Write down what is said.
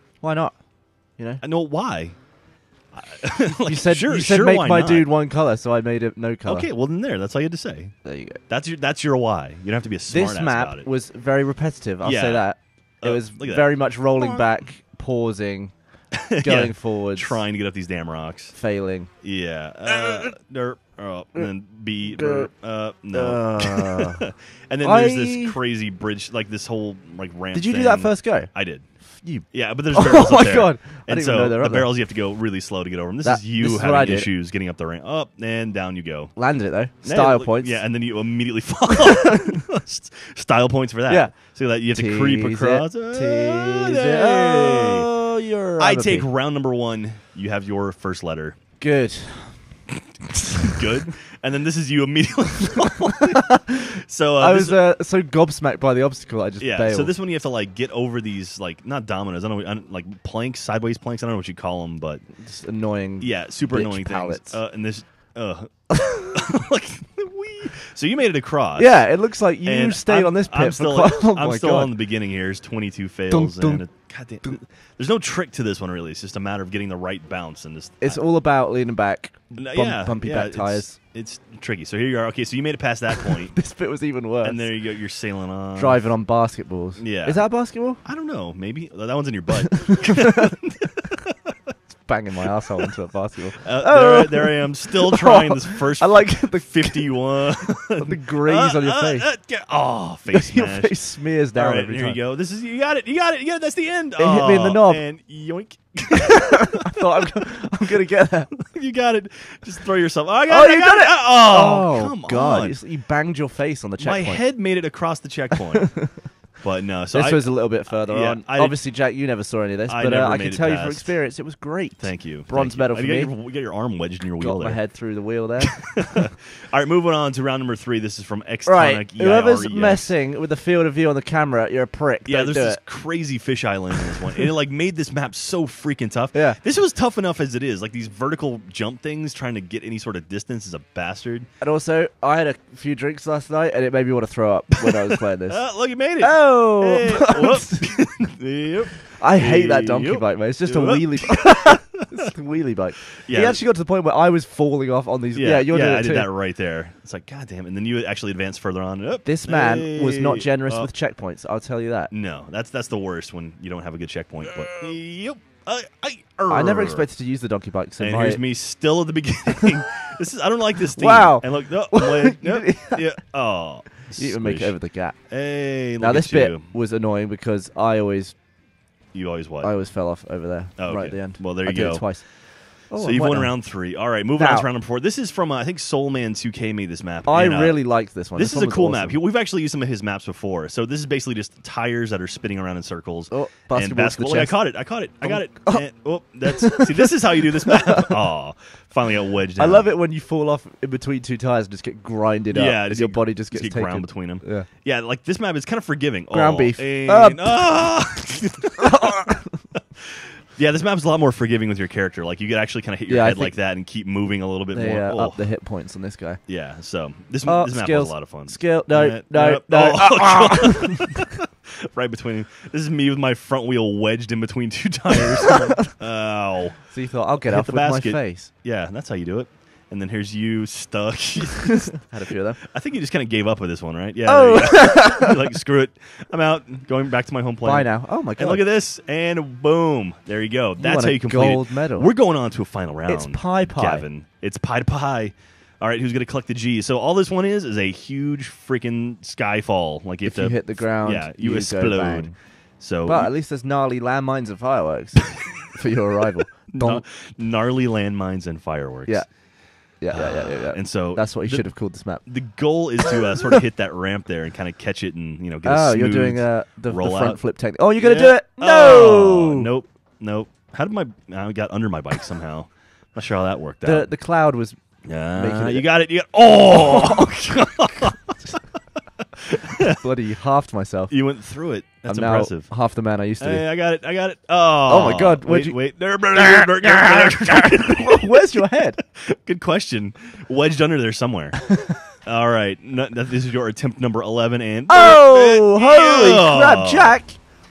why not? You know. I know why. Like, You said sure, you said sure, make my not? dude one color, so I made it no color. Okay, well then there. That's all you had to say. there you go. That's your that's your why. You don't have to be a smart This ass map about it. was very repetitive. I'll Yeah. say that. It Uh, was look that. very much rolling back, pausing, going Yeah, forwards, trying to get up these damn rocks. failing. Yeah. Uh, derp, uh, and then B. Derp. derp, Uh, no. Uh, and then there's I- this crazy bridge, like this whole like ramp. did you do that first go? I did. You. Yeah, but there's Oh barrels up my there. God. I And didn't so even know they were the up there. barrels you have to go really slow to get over them. This That- is you this is what I having did. issues getting up the ramp. Up and down you go. Landed it though. Yeah, Style look- points. Yeah, and then you immediately fall. Style points for that. Yeah. So that you have to creep Tease across. It, Ah, tease it. hey. Oh, you're. I take round number one. You have your first letter. Good. Good. and then this is you immediately. so uh, I was uh, so gobsmacked by the obstacle, I just yeah. bailed. So this one you have to like get over these like not dominoes. I don't know I don't- like planks, sideways planks. I don't know what you call them, but Just annoying. yeah, super annoying pallets. things. Uh, and this, uh, like. So you made it across. Yeah, it looks like you And stay I'm- on this I'm still. Oh I'm still god! on the beginning here. It's 22 fails, Dun, and dun, it, goddamn, there's no trick to this one really. It's just a matter of getting the right bounce and just. it's I- all about leaning back, bump, yeah, bumpy yeah, back it's- tires. It's tricky. So here you are. Okay, so you made it past that point, This bit was even worse. and there you go. You're sailing on. driving on basketballs. Yeah. is that a basketball? I don't know. Maybe that one's in your butt. Banging my asshole into a basketball. Uh, Oh. there, there I am, still trying this first. I like the 51. the graze on your Uh, uh, face. uh, oh, face your face smears down All right, every here time. you go. This is you got it. You got it. It. That's the end. It hit me in the Oh, knob. And yoink. I thought I'm, go- I'm gonna get that. you got it. Just throw yourself. Oh, I got Oh, it. You got got it. Oh, Oh, come god! on. You banged your face on the checkpoint. My head made it across the checkpoint. But no. So this I, was a little bit further yeah, on. I- Obviously, Jack, you never saw any of this, I but uh, I can tell you from experience, it was great. Thank you. Bronze Thank medal Uh, for you me. your, you got your arm wedged in your wheel Got there. my head through the wheel there. All right, moving on to round number three. This is from X right, whoever's messing with the field of view on the camera, you're a prick. Yeah, Don't there's this it. crazy fish island in this one. and it like made this map so freaking tough. Yeah. This was tough enough as it is. Like these vertical jump things, trying to get any sort of distance is a bastard. And also, I had a few drinks last night, and it made me want to throw up when I was playing this. Uh, look, you made it. oh, Hey, yep. I hate that donkey Yep. bike, mate. It's just a Yep. wheelie. it's a wheelie bike. He actually got to the point where I was falling off on these. Yeah, Yeah, you're doing I it did too. that right there. It's like, god damn. And then you actually advance further on. Up. This man was not Hey. generous Oh, with checkpoints. I'll tell you that. No, that's that's the worst when you don't have a good checkpoint. But yep. I, I, I never err. expected to use the donkey bike. So And my, here's me still at the beginning. this is I don't like this theme. Wow. And look, no, wait, no, yeah. Oh, You even make it over the gap. Hey, now this bit was annoying because I always, You always what? I always fell off over there Oh, right at the end. Well, there I you did go. It twice. Oh, so you've won round three. All right, moving on to round number four. This is from uh, I think Soulman 2K made this map. I and, uh, really liked this one. This, is one a cool awesome. map. We've actually used some of his maps before. So this is basically just tires that are spinning around in circles. Oh, and basketball the basketball. Look, I caught it. I caught it. I got it. Oh. And- oh, that's see. This is how you do this map. Oh, finally got wedged. I love it when you fall off in between two tires and just get grinded up. Yeah, your get- body just gets get ground between them. Yeah. Yeah, like this map is kind of forgiving. Ground oh, beef. and- Up. Ah! yeah, this map's a lot more forgiving with your character. Like you could actually kind of hit your Yeah, I head think like that and keep moving a little bit They more. uh, Oh. up the hit points on this guy. Yeah, so this, Oh, this map skills. was a lot of fun. Skill. No, Uh, no, no. Oh, ah. right between. This is me with my front wheel wedged in between two tires. Ow. So you thought I'll get Hit off the with basket. my face. Yeah, that's how you do it. And then here's you stuck. Had a few of them. I think you just kind of gave up with this one, right? Yeah. Oh. you like screw it. I'm out. Going back to my home planet. Bye now. Oh my god. And look at this, and boom, there you go. That's won how a you complete gold it. medal. We're going on to a final round. It's pie pie. Gavin. It's pie to pie. All right, who's going to collect the G? So all this one is is a huge freaking skyfall. Like you If have you to hit the ground, yeah, you, you explode. So But at least there's gnarly landmines and fireworks for your arrival. gna- gnarly landmines and fireworks. Yeah. Yeah, yeah, yeah, yeah, yeah. And so That's what you the- should have called this map. The goal is to uh, sort of hit that ramp there and kind of catch it and you know get a Oh, you're doing uh, the, the front out. flip technique. Oh, you're gonna Yeah. do it? No. Oh, nope, nope. How did my I got under my bike somehow? Not sure how that worked The out. the cloud was Yeah, Uh, you got it. You got, oh, Bloody halved myself. you went through it. That's I'm impressive. now half the man I used to Hey, be. I got it. I got it. Oh, oh my God, Wait, you- wait. Where's your head? Good question. Wedged under there somewhere. All right. No, this is your attempt number 11. And Oh, holy Yeah. crap, Jack!